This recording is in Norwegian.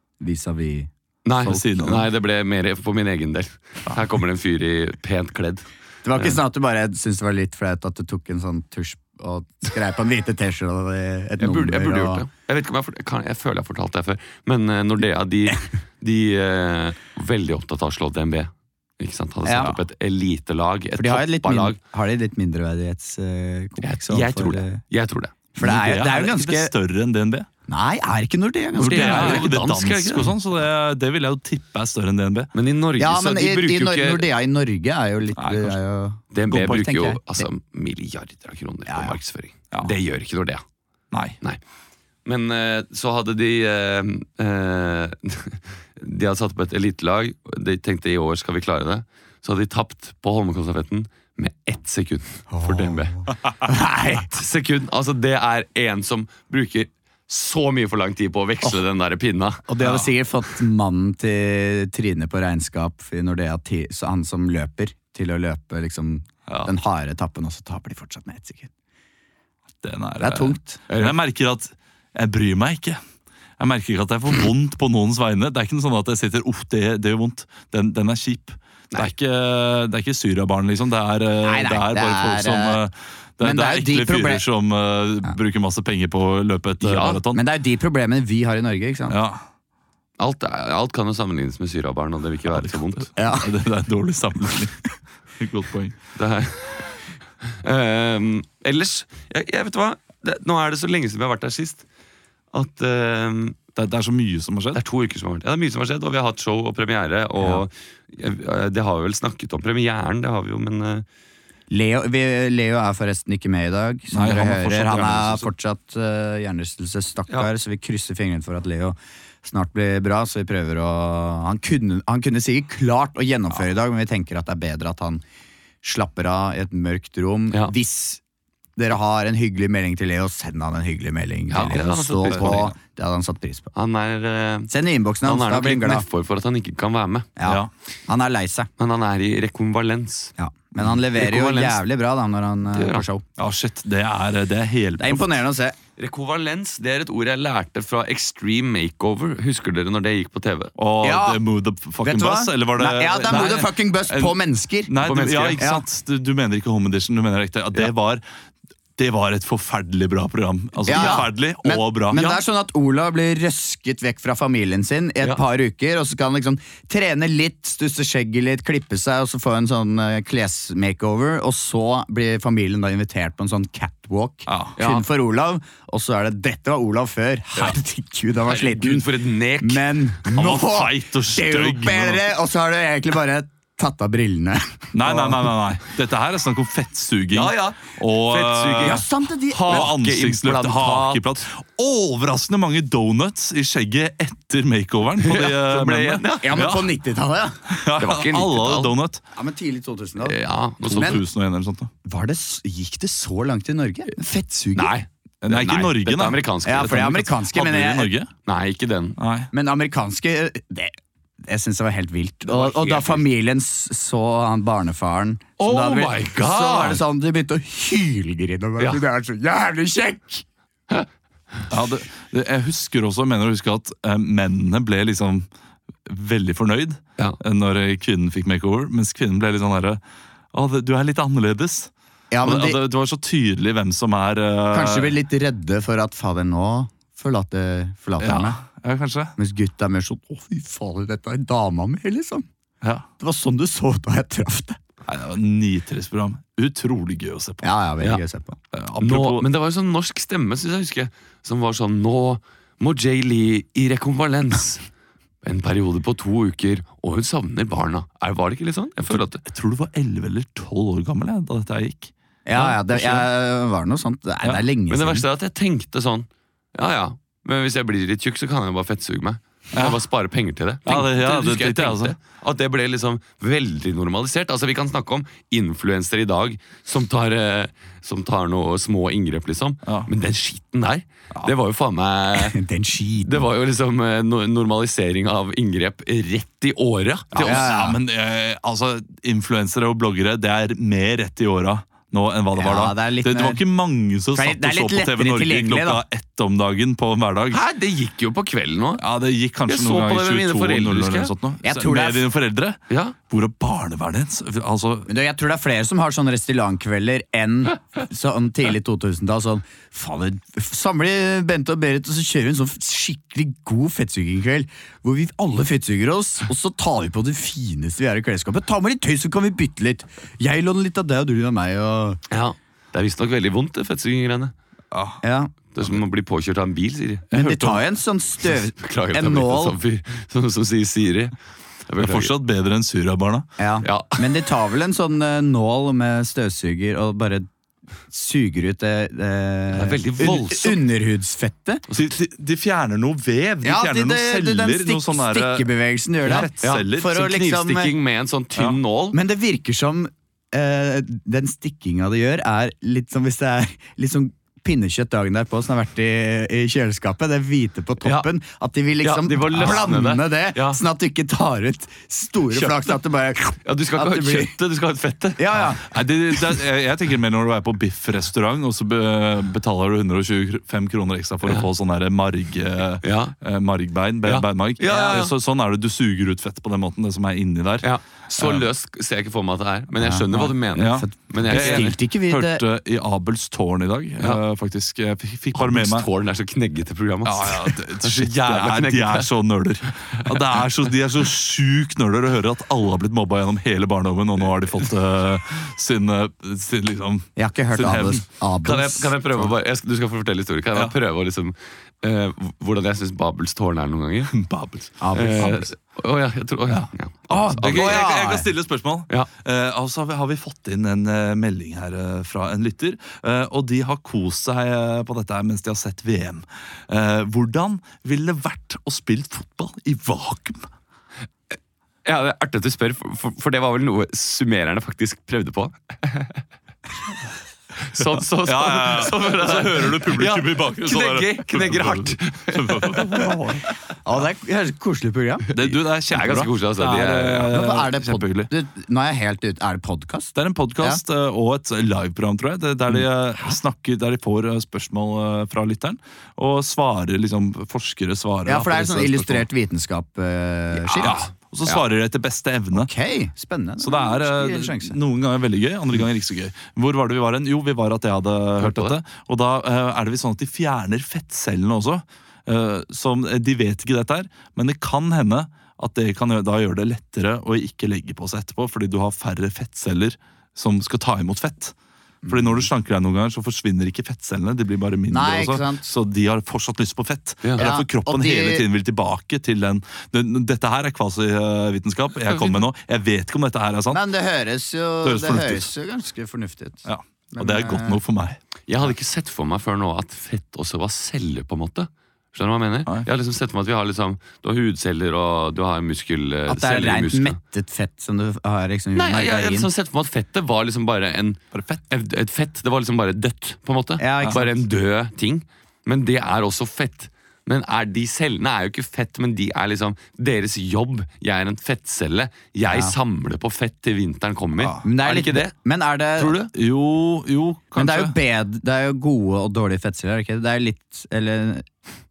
vis-à-vis Nei, Ved siden av nei, det ble mer for min egen del. Her kommer det en fyr i pent kledd. Det var ikke sånn at du bare syntes det var litt flaut at du tok en sånn tusj og skrev på en hvite T-skjorte og et Jeg burde, jeg nummer burde gjort det. og Jeg vet ikke om jeg, har fort- kan, jeg føler jeg har fortalt det før, men eh, Nordea de, de eh, veldig opptatt av å slå DNB. Ikke sant? Hadde satt Ja. opp et elitelag, et For de har, et litt min, toppalag. har de litt mindreverdighetskompleks? Jeg, jeg, tror det. eh, jeg tror det. For det er, det er jo ikke ganske det større enn DNB. Nei, er ikke Nordea ganske Det Nordea er er jo ikke det er dansk, er det ikke dansk og sånn, så det, det vil jeg jo tippe er større enn DNB. Men i Norge Ja, så men de i, i, bruker jo Nor- ikke Nordea i Norge er jo litt Nei, det kanskje. er jo, DNB Godt poeng, bruker jo tenker jeg. altså, milliarder av kroner på Ja, ja. markedsføring. Ja. Det gjør ikke Nordea. Nei. Men eh, så hadde de eh, eh, De hadde satt opp et elitelag. De tenkte i år skal vi klare det. Så hadde de tapt på Holmenkollstafetten med ett sekund for DNB. Ett sekund! Altså, det er en som bruker så mye for lang tid på å veksle den der pinna. Og det hadde sikkert fått mannen til Trine på regnskap i Nordea, ti- så han som løper, til å løpe liksom Ja. den harde etappen, og så taper de fortsatt med ett sekund. Den er, Det er tungt. Men Jeg merker at jeg bryr meg ikke. Jeg merker ikke at det er for vondt på noens vegne. Det er ikke noe sånn at jeg sitter, uff, det, det gjør vondt. Den, den er kjip. Det er ikke, det er ikke Syria-barn, liksom. Det er, eh, Nei, nei, det er det bare er, folk som eh, Det, men er- det er det er jo ekle de proble- fyrer som eh, bruker masse penger på å løpe et eh, Ja, maraton. Men det er jo de problemene vi har i Norge, ikke sant? Ja, Alt, er- alt kan jo sammenlignes med syrabarn, og det vil ikke være så vondt. Ja. det, det er en dårlig sammenligning. Godt poeng. Det er. Ehm, ellers jeg, jeg vet du hva? Det, nå er det så lenge siden vi har vært her sist at ehm, Det, det er så mye som har skjedd. Det er to uker som har vært. Ja, det er mye som har skjedd, og vi har hatt show og premiere. Og eh, det har vi vel snakket om. Premieren, det har vi jo, men eh, Leo, vi, Leo er forresten ikke med i dag. Som Nei, dere han er hører, fortsatt han er hjernerystelse. fortsatt uh, hjernerystelse, stakkar. Så vi krysser fingrene for at Leo snart blir bra. Så vi prøver å Han kunne, han kunne sikkert klart å gjennomføre i dag, men vi tenker at det er bedre at han slapper av i et mørkt rom. Ja. Hvis dere har en hyggelig melding til Leo, send han en hyggelig melding. Ja, det til Leo. hadde han satt Stå pris på. på. Det hadde han satt pris på. han er eh, Send i innboksen Han hans, er da nok blir han litt glad. nedfor for at han ikke kan være med. Ja. Ja. Han er lei seg. Men han er i rekonvalens. Ja. Men han leverer jo Rekonvalens. jævlig bra da når han Det gjør uh, han. får show. Ja, shit, det er, det er Det er helproff. imponerende å se. Rekonvalens det er et ord jeg lærte fra Extreme Makeover. Husker dere når det gikk på TV? Og Ja. det Move the Vet fucking du hva? bus, eller var det Nei, ja, det er Nei. Eh, Move the fucking bus på mennesker. Nei, på du, mennesker, ja, ja. ikke sant? Du, du mener ikke Home Edition, du mener ekte. Ja, det, var, det var et forferdelig bra program. Altså, Ja, ja. Forferdelig Men, og bra. men ja. det er sånn at Olav blir røsket vekk fra familien sin i et par uker, og så skal han liksom trene litt, stusse skjegget litt, klippe seg, og så få en sånn uh, klesmakeover, og så blir familien da invitert på en sånn catwalk Ja. kun for Olav, og så er det 'dette var Olav før'. Herregud, han var sliten. Herregud, for et nek! Men Han nå var feit og det er jo stygg. bedre! Og så har du egentlig bare tatt av brillene. Nei, nei, nei, nei, nei. Dette her er snakk om fettsuging. Ja, ja. Og eh, Fettsuging. Ja, sant det, de- ha ansiktsløft, Hakeimplantat. hakeimplant. Overraskende mange donuts i skjegget etter makeoveren. På de, eh, ble mennene. igjen, Ja, men Ja. på 90-tallet, ja. Eh, Ja, Det var ikke Alle 90-tall. hadde donut. ja. Men tidlig 2000-tall. Ja, Nå står noe sånt. Men- 1000 og en eller sånn. Var det s- Gikk det så langt i Norge? Fettsuging? Nei. Nei, ikke Norge, Dette da. er amerikanske. Ja, dette for det er amerikanske, amerikanske. Hadde men de det i jeg, Norge? Nei, ikke den. Nei. men amerikanske eh, det, Jeg syns det var helt vilt. var Og, og da helt vilt. familien s- så han barnefaren som Oh da hadde my blitt- God! Så var det sånn, de begynte å hylgrine. og bare, Ja. Du er så jævlig kjekk! Ja, det, det, jeg husker også, jeg mener å huske at eh, mennene ble liksom veldig fornøyd Ja. eh, når eh, kvinnen fikk makeover, mens kvinnen ble litt sånn derre Å, det- du er litt annerledes. Ja, men Og det, de, det var så tydelig hvem som er eh, kanskje ble litt redde for at fader, nå forlater, forlater ja, han meg. ja, kanskje. Mens gutta er mer sånn Å, fy fader, dette er dama mi, liksom. Ja. Det var sånn du så da jeg traff deg. Nei, det var et nitrist program. Utrolig gøy å se på. Ja, ja, Ja. veldig gøy å se på. Eh, Nå, apropos men det var jo sånn norsk stemme, synes jeg husker, som var sånn Nå må Jay Lee i rekonvalens. En periode på to uker, og hun savner barna. Er, var det ikke litt sånn? Jeg føler at det, Jeg tror du var 11 eller 12 år gammel jeg, da dette her gikk. Ja, ja, det jeg, var noe sånt. Nei, det er lenge Men det siden. verste er at jeg tenkte sånn Ja ja, men hvis jeg blir litt tjukk, så kan jeg bare fettsuge meg. Jeg bare spare penger til det. Ja, det- ja, Tenkte- det husker jeg tenkte jeg tenkte At det ble liksom veldig normalisert. Altså Vi kan snakke om influensere i dag som tar, eh, som tar noe små inngrep, liksom. Ja. Men den skitten der, det var jo faen meg Den skiten. Det var jo liksom eh, no- normalisering av inngrep rett i åra. Ja, til oss. ja, ja. men eh, altså, influensere og bloggere, det er mer rett i åra nå enn hva det var Ja, da. det er litt det, det var mer- ikke mange som For satt det og er så på litt TV lettere Norge tilgjengelig, klokka da. ett om dagen på en hverdag. Hæ, det gikk jo på kvelden nå. Ja, det gikk kanskje Jeg så noen på det ganger med mine 22 foreldre, eller husker noe jeg. sånt nå. Jeg Så- tror det er- Med dine foreldre? Ja. Hvor er barnevernet hennes? Altså, Men du, jeg tror det er flere som har sånne restaurantkvelder enn sånn tidlig 2000-tall. Sånn, fader, samle Bente og Berit, og så kjører vi en sånn skikkelig god fettsugingkveld. Hvor vi alle fettsuger oss, og så tar vi på det fineste vi har i klesskapet. Ta med litt tøy, så kan vi bytte litt. Jeg låner litt av deg, og du låner meg. Og, Ja. Det er visstnok veldig vondt, det fettsuginggreiene. ja. Det er som å bli påkjørt av en bil, sier de. Men de tar jo en sånn støv... Beklager at En jeg ble en nål. sånn fyr som, som sier Siri. Jeg det er beklager. fortsatt bedre enn Syria-barna. Ja. Ja. Men de tar vel en sånn eh, nål med støvsuger og bare suger ut det, det, Det er veldig voldsomt. Un underhudsfettet. De, de, de fjerner noe vev. De fjerner det- det- noen celler. den stikk, noe sånn der, stikkebevegelsen de gjør ja, der. fettceller. for å eh, Som liksom, knivstikking med en sånn tynn nål. Men det virker som eh, den stikkinga de gjør, er litt som hvis det er litt sånn pinnekjøtt dagen derpå som har vært i, i kjøleskapet. Det hvite på toppen. At de vil liksom Ja, de vil løsne blande det, det. Ja. sånn at du ikke tar ut store Kjøttet. flaks. At det bare Ja, Du skal at det ikke ha blir- kjøttet, du skal ha fettet. Ja, ja. Nei, det, det, jeg, jeg tenker mer når du er på biffrestaurant, og så be, betaler du 125 kroner ekstra for å få sånn der marg, eh, Ja. eh, margbein. Be, Ja. beinmarg. Ja, ja, ja. Så, sånn er det. Du suger ut fett på den måten, det som er inni der. Ja. Så løst ser jeg ikke for meg at det er, men jeg skjønner hva du mener. Ja. Men jeg er enig. Stilte ikke vi det Hørte i Abels tårn i dag, Ja. eh, faktisk. Jeg fikk, fikk bare med meg Tårn er så kneggete program. Ja, ass. ja, det, det, så shit, det er, jævla de er så nøler. Ja, det er så, de er så sjukt nøler å høre at alle har blitt mobba gjennom hele barndommen, og nå har de fått eh, sin, eh, sin liksom Jeg har ikke hørt sin Abels. hevn. Abels. Kan jeg, kan jeg prøve å bare, jeg, skal- Du skal få fortelle historien. Kan jeg bare prøve å liksom eh, Hvordan jeg syns Babels tårn er noen ganger? Babels. Abels. Abels. Eh, Å ja, jeg tror å, ja. Ja. Ah, Abels, det er gøy. Abels. jeg, jeg kan stille et spørsmål. Ja. Eh, og så har vi, har vi fått inn en eh, melding her eh, fra en lytter. eh, og de har kost seg eh, på dette her mens de har sett VM. Eh, hvordan ville det vært å spille fotball i vakuum? Ja, det er artig at du spør, for, for, for det var vel noe summererne faktisk prøvde på. Sånn, så, sånn, sånn, Så hører du publikum i bakgrunnen. sånn der. Knegger, knegger hardt. Å, det er- det er et koselig program. Det, du, det er Det er kjempebra. ganske koselig. Altså. Det De er, er, Nå er det pod Kjempehyggelig. du, nå er jeg helt ute. Er det podkast? Det er en podkast og et liveprogram, tror jeg, det- der de, eh, snakker, der de får eh, spørsmål eh, fra lytteren. Og svarer, liksom, forskere svarer. Ja, da, for på det er disse sånn illustrert spørsmålene. vitenskap-skitt. Ja, Og så svarer de etter beste evne. Ok, spennende. Så det er eh, Skikkelig sjanse. noen ganger veldig gøy, andre ganger ikke så gøy. Hvor var det vi var hen? Jo, vi var at jeg hadde hørt på dette. Og da eh, er det visst sånn at de fjerner fettcellene også. eh, Som eh, de vet ikke dette her, men det kan hende at det kan gjø- da gjøre det lettere å ikke legge på seg etterpå, fordi du har færre fettceller som skal ta imot fett. Fordi når du slanker deg noen ganger, så forsvinner ikke fettcellene. De blir bare mindre Nei, ikke også. sant? Så de har fortsatt lyst på fett. Ja. Det er Ja, derfor kroppen og de- hele tiden vil tilbake til den, den Dette her er kvasivitenskap. Jeg kommer med nå. Jeg vet ikke om dette her er sant. Men det høres jo, Det høres det fornuftig ut. høres jo ganske fornuftig ut. Ja. Men, Og det er godt nok for meg. Jeg hadde ikke sett for meg før nå at fett også var celler, på en måte. Skjønner du hva jeg mener? Nei. Jeg har liksom sett for meg at vi har liksom, du har hudceller og du har muskel, At det er celler i rent muskelen. mettet fett som du har liksom, i Nei, jeg, jeg, jeg margarin. liksom sett for meg at fettet var liksom bare en Bare fett. et, et fett. Det var liksom bare dødt, på en måte. Ja, ikke sant. bare en død ting. Men det er også fett. Men er de cellene er jo ikke fett, men de er liksom deres jobb. Jeg er en fettcelle. Jeg samler på fett til vinteren kommer. Ah. Men det er, er det litt- ikke det? Men er det, Tror du? Jo, jo, kanskje. Men det er jo, bed, det er jo gode og dårlige fettceller, er det ikke? Det er litt Eller